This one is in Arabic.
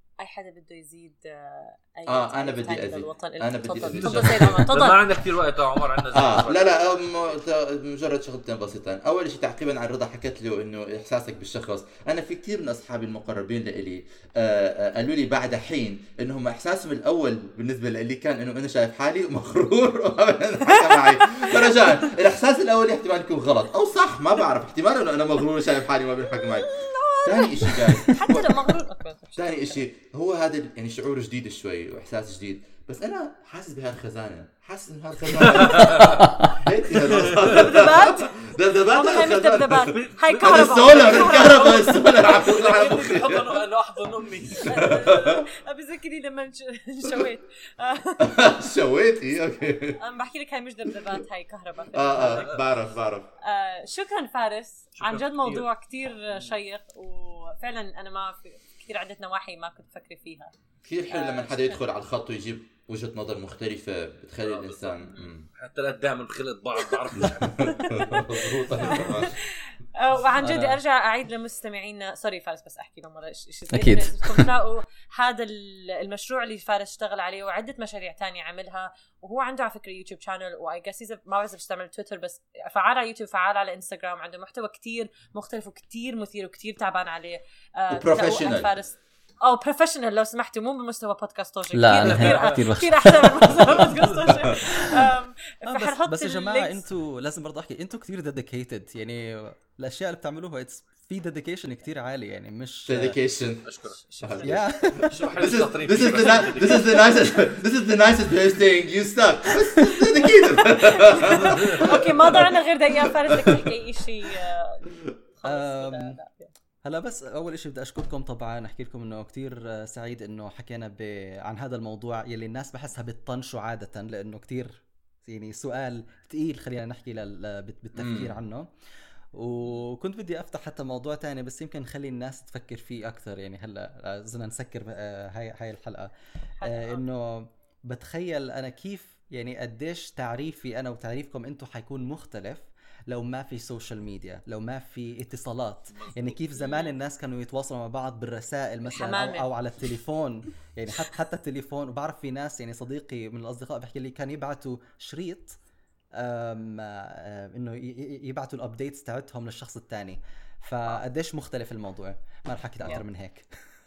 أي حدا بده يزيد آه، أي آه، أنا تعريف بدي. للوطن. أنا بدي أزيد. تفضل ما عندنا كثير وقت يا عمر عندنا آه لا لا ت- مجرد شغلتين بسيطين أول شيء تعقيبا عن رضا حكت له إنه إحساسك بالشخص. أنا في كثير من أصحابي المقربين لإلي آه، آه، قالوا لي بعد حين إنهم إحساسهم الأول بالنسبة لي كان إنه أنا شايف حالي مغرور معي. فرجاء الإحساس الأول احتمال يكون غلط. أو صح ما بعرف احتمال إنه أنا مغرور وشايف حالي ما بينحكى معي. ثاني شيء قال حتى لو مغرور أوكي. ثاني شيء هو هذا يعني شعور جديد شوي وإحساس جديد بس أنا حاسس بهاي الخزانه حاسس إنه هاي الخزانه هيك يا دبدبات دبدبات والله هاي كهرباء. السولر الكهرباء. السولر عم يطلع على مخي انه أحضن أمي. بذكرني لما شويت. آه، شويتي أوكي. عم بحكي لك هاي مش دبدبات هاي كهرباء. آه آه. بعرف بعرف. آه، شكرا فارس. عن جد. موضوع كتير شيق وفعلا أنا ما في كثير عدة نواحي ما كنت فكري فيها. كثير حلو لما آه، حدا شكراً. يدخل على الخط ويجيب وجهة نظر مختلفة بتخلي آه، الإنسان مم. حتى القدام بخلط بعض بعرف. وعن جد أنا- أرجع أعيد لمستمعينا سوري فارس بس أحكي لهم مرة شيء أكيد. تلاقوا هذا ال- المشروع اللي فارس اشتغل عليه وعدة مشاريع تانية عملها وهو عنده على فكرة يوتيوب شانل واي جس ما بعرف إذا بيستعمل تويتر بس فعال على يوتيوب فعال على إنستغرام عنده محتوى كتير مختلف وكتير مثير وكتير تعبان عليه. آه، وبروفيشنال. فارس أو بروفيشنال لو سمحتوا مو بمستوى بودكاست توشي لا كتير أنا كتير كثير بخ كثير أحسن من مستوى بودكاست توشي آم، آه، بس, فحنحط بس يا جماعة. أنتوا لازم برضه أحكي أنتوا كثير ديديكيتد يعني الأشياء اللي بتعملوها it's في ديديكيشن كثير عالي يعني مش ديديكيشن أشكرك. This is the this is the nicest this is the nicest way of saying you suck. dedicated. أوكي ما ضعنا غير دقيقة فارس بدك تحكي أي شيء أم، هلا بس أول شيء بدي أشكركم طبعا أحكي لكم إنه كثير آه، سعيد إنه حكينا ب... عن هذا الموضوع يلي الناس بحسها بتطنشوا عادة لإنه كثير يعني سؤال ثقيل خلينا نحكي لل... بالتفكير. عنه. وكنت بدي أفتح حتى موضوع تاني بس يمكن نخلي الناس تفكر فيه أكثر يعني هلا صرنا نسكر هاي هاي الحلقة. آه، إنه بتخيل أنا كيف يعني قديش تعريفي أنا وتعريفكم أنتم حيكون مختلف لو ما في سوشيال ميديا لو ما في اتصالات. يعني كيف زمان الناس كانوا يتواصلوا مع بعض بالرسائل مثلا الحمامة. أو, أو على التليفون. يعني حتى حتى التليفون. وبعرف في ناس يعني صديقي من الأصدقاء بحكي لي كان يبعتوا شريط أم إنه ي- ي- يبعتوا الابديتس تاعتهم للشخص الثاني. فقديش مختلف الموضوع؟ ما رح أحكي أكثر من هيك.